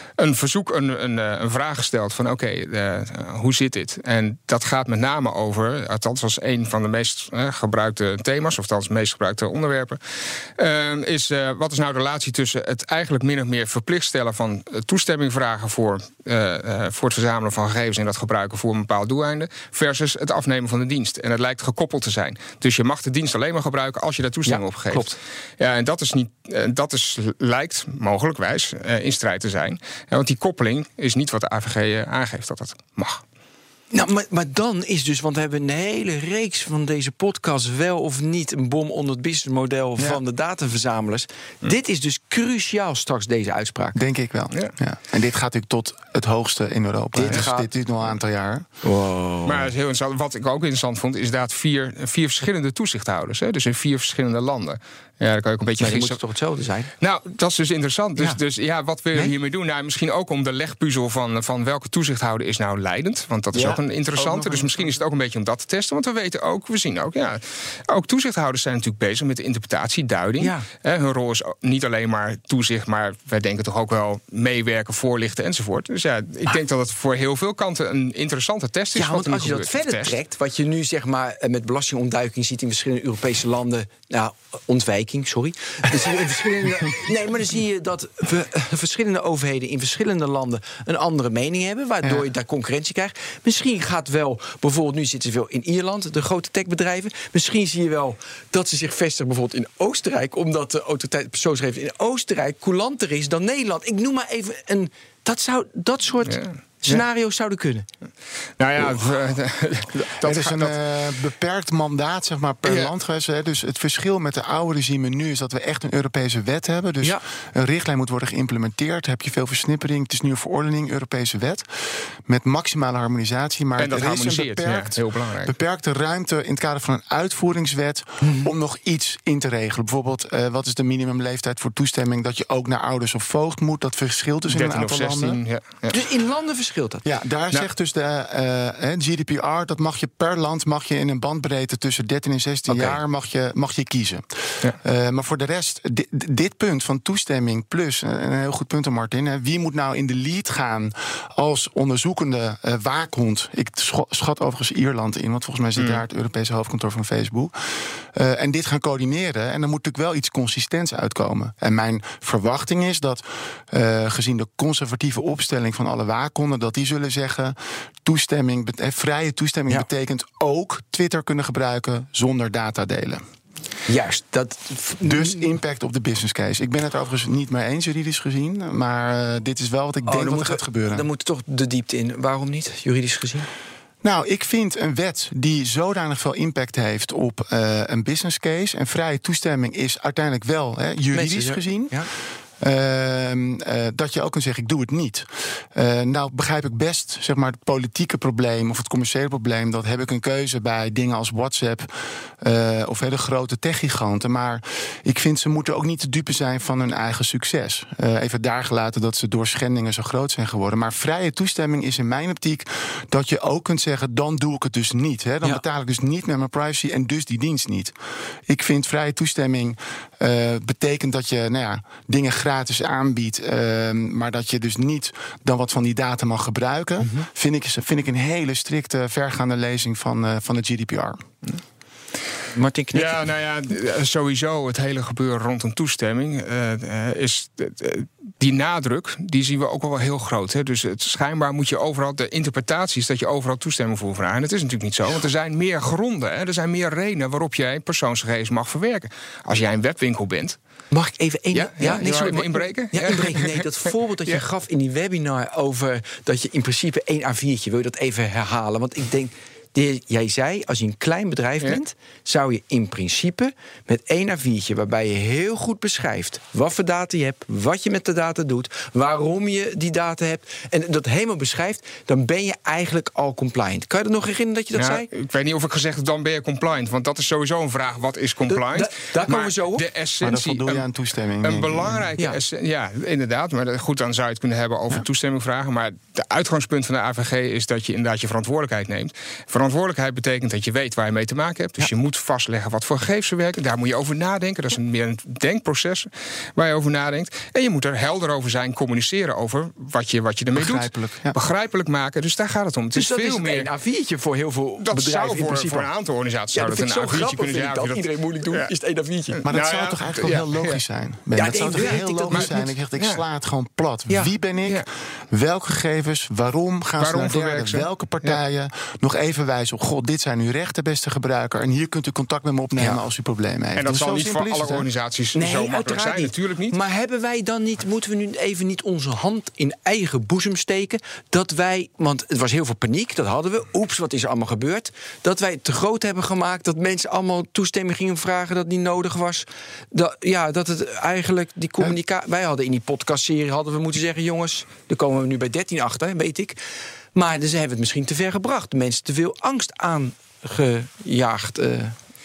een verzoek, een, een, eh, een vraag gesteld van oké, eh, hoe zit dit? En dat gaat met name over, althans was een van de meest eh, gebruikte thema's, of althans meest gebruikte onderwerpen, is wat is nou de relatie tussen het eigenlijk min of meer verplicht stellen van toestemming vragen voor, voor het verzamelen van gegevens en dat gebruiken voor een bepaald doeleinde, versus het afnemen van de dienst. En het lijkt gekoppeld te zijn. Dus je mag de dienst alleen maar gebruiken als je daar toestemming Ja, op geeft. klopt. Ja, en dat is niet, dat is, lijkt mogelijkwijs in strijd te zijn. Ja, want die koppeling is niet wat de AVG eh, aangeeft dat het mag. Nou, maar, maar dan is dus, want we hebben een hele reeks van deze podcast wel of niet een bom onder het businessmodel Ja. van de dataverzamelaars. Dit is dus cruciaal straks, deze uitspraak. Denk ik wel. Ja. Ja. En dit gaat natuurlijk tot het hoogste in Europa. Dit Dus gaat- dit duurt nog een aantal jaar. Wow. Maar het is heel interessant. wat ik ook interessant vond, is inderdaad vier, vier verschillende toezichthouders. Hè? Dus in vier verschillende landen. Ja, dan kan je ook een beetje Maar die moet toch hetzelfde zijn? Nou, dat is dus interessant. Dus Ja. dus, ja wat wil je Nee? hiermee doen? Nou, misschien ook om de legpuzzel van, van welke toezichthouder is nou leidend. Want dat is Ja, ook een interessante. ook dus een- misschien is het ook een beetje om dat te testen. Want we weten ook, we zien ook, ja, ook toezichthouders zijn natuurlijk bezig met de interpretatie, duiding. Ja. Hè, hun rol is niet alleen maar toezicht, maar wij denken toch ook wel meewerken, voorlichten enzovoort. Dus ja, ik denk dat het voor heel veel kanten een interessante test is. Ja, want als je dat verder Test. trekt, wat je nu zeg maar eh, met belastingontduiking ziet in verschillende Europese landen, nou, sorry. Dan zie je in verschillende, nee, maar dan zie je dat we, eh, verschillende overheden in verschillende landen een andere mening hebben, waardoor je daar concurrentie krijgt. Misschien gaat wel, bijvoorbeeld nu zitten ze veel in Ierland, de grote techbedrijven. Misschien zie je wel dat ze zich vestigen bijvoorbeeld in Oostenrijk, omdat de autoriteit persoonsgegevens in Oostenrijk coulanter is dan Nederland. Ik noem maar even een dat, zou, dat soort scenario's zouden kunnen. Nou ja, dat is een uh, beperkt mandaat zeg maar, per land geweest. Hè. Dus het verschil met de oude regime nu is dat we echt een Europese wet hebben. Dus een richtlijn moet worden geïmplementeerd. Heb je veel versnippering. Het is nu een verordening, Europese wet. Met maximale harmonisatie. Maar en dat er is een beperkt, heel belangrijk. beperkte ruimte in het kader van een uitvoeringswet mhm. om nog iets in te regelen. Bijvoorbeeld, uh, wat is de minimumleeftijd voor toestemming dat je ook naar ouders of voogd moet? Dat verschilt dus in een aantal 16, landen. Ja, ja. Dus in landen verschilt dat? Ja, daar nou. zegt dus de uh, eh, GDPR dat mag je per land mag je in een bandbreedte tussen 13 en 16 jaar mag je, mag je kiezen. Ja. Uh, maar voor de rest, dit, dit, punt van toestemming plus, eh, een heel goed punt, Martin. Hè, wie moet nou in de lead gaan als onderzoekende uh, waakhond? Ik schat overigens Ierland in, want volgens mij zit mm. daar het Europese hoofdkantoor van Facebook. en dit gaan coördineren. En dan moet natuurlijk wel iets consistents uitkomen. En mijn verwachting is dat, gezien de conservatieve opstelling van alle waakhonden dat die zullen zeggen: toestemming, eh, vrije toestemming betekent ook Twitter kunnen gebruiken zonder data delen. Juist. Dat... Dus impact op de business case. Ik ben het overigens niet mee eens juridisch gezien. Maar uh, dit is wel wat ik oh, denk dat er gaat gebeuren. Dan moet toch de diepte in. Waarom niet, juridisch gezien? Nou, ik vind een wet die zodanig veel impact heeft op uh, een business case. En vrije toestemming is uiteindelijk wel hè, juridisch gezien. Ja. Ehm, eh, dat je ook kan zeggen, ik doe het niet. Uh, nou begrijp ik best zeg maar, het politieke probleem of het commerciële probleem. Dat heb ik een keuze bij dingen als WhatsApp uh, of de grote techgiganten. Maar ik vind ze moeten ook niet te dupe zijn van hun eigen succes. even daar gelaten dat ze door schendingen zo groot zijn geworden. Maar vrije toestemming is in mijn optiek dat je ook kunt zeggen, dan doe ik het dus niet. Hè. Dan betaal ik dus niet met mijn privacy en dus die dienst niet. Ik vind vrije toestemming betekent dat je nou ja, dingen gratis aanbiedt, ehm, maar dat je dus niet dan wat van die data mag gebruiken, mhm. vind, ik, vind ik een hele strikte, vergaande lezing van, uh, van de GDPR. Martin Knik. Ja, nou ja, sowieso het hele gebeuren rond een toestemming uh, is die nadruk, die zien we ook wel heel groot. Hè? Dus het, schijnbaar moet je overal, de interpretaties dat je overal toestemming voor vragen. En dat is natuurlijk niet zo, want er zijn meer gronden, hè? er zijn meer redenen waarop jij persoonsgegevens mag verwerken. Als jij een webwinkel bent, Mag ik even één... Ja, ja, nee, sorry, inbreken? Ja, inbreken. Nee, dat voorbeeld dat je gaf in die webinar over dat je in principe één A4'tje... wil je dat even herhalen? Want ik denk, jij zei, als je een klein bedrijf bent, zou je in principe met één A4'tje, waarbij je heel goed beschrijft wat voor data je hebt, wat je met de data doet, waarom je die data hebt, en dat helemaal beschrijft, dan ben je eigenlijk al compliant. Kan je er nog herinneren dat je dat zei? Ik weet niet of ik gezegd heb, dan ben je compliant, want dat is sowieso een vraag, wat is compliant? daar komen we zo op. De essentie, maar je aan toestemming. Een belangrijke ja. essentie, ja, inderdaad, maar goed, dan zou je het kunnen hebben over toestemming vragen, maar de uitgangspunt van de AVG is dat je inderdaad je verantwoordelijkheid neemt verantwoordelijkheid betekent dat je weet waar je mee te maken hebt. Dus je moet vastleggen wat voor gegevens ze werken. Daar moet je over nadenken. Dat is een, meer een denkproces waar je over nadenkt. En je moet er helder over zijn, communiceren over wat je, wat je ermee Begrijpelijk, doet. Begrijpelijk maken. Dus daar gaat het om. Het dus is veel is meer. een A4'tje voor heel veel dat bedrijven. Zou voor, voor een aantal organisaties ja, zou dat, een A4'tje kunnen zijn. Dat, dat iedereen moeilijk doen, is het één A4'tje. Maar dat nou zou toch eigenlijk wel heel logisch zijn? dat zou toch heel logisch zijn? Ik, ik sla het gewoon plat. Wie ben ik? Welke gegevens? Waarom gaan ze naar? Welke partijen? Nog even wijzen op, god, dit zijn uw rechten, beste gebruiker. En hier kunt u contact met me opnemen als u problemen heeft. En dat, zal niet voor alle organisaties nee, zo makkelijk zijn, natuurlijk niet. Maar hebben wij dan niet, moeten we nu even niet onze hand in eigen boezem steken? Dat wij, want het was heel veel paniek, dat hadden we. Oeps, wat is er allemaal gebeurd? Dat wij het te groot hebben gemaakt, dat mensen allemaal toestemming gingen vragen dat niet nodig was. Dat, ja, dat het eigenlijk die communicatie. Wij hadden in die podcastserie hadden we moeten zeggen, jongens, daar komen we nu bij 13 achter, weet ik. Maar dus hebben we het misschien te ver gebracht. Mensen te veel angst aangejaagd. Uh.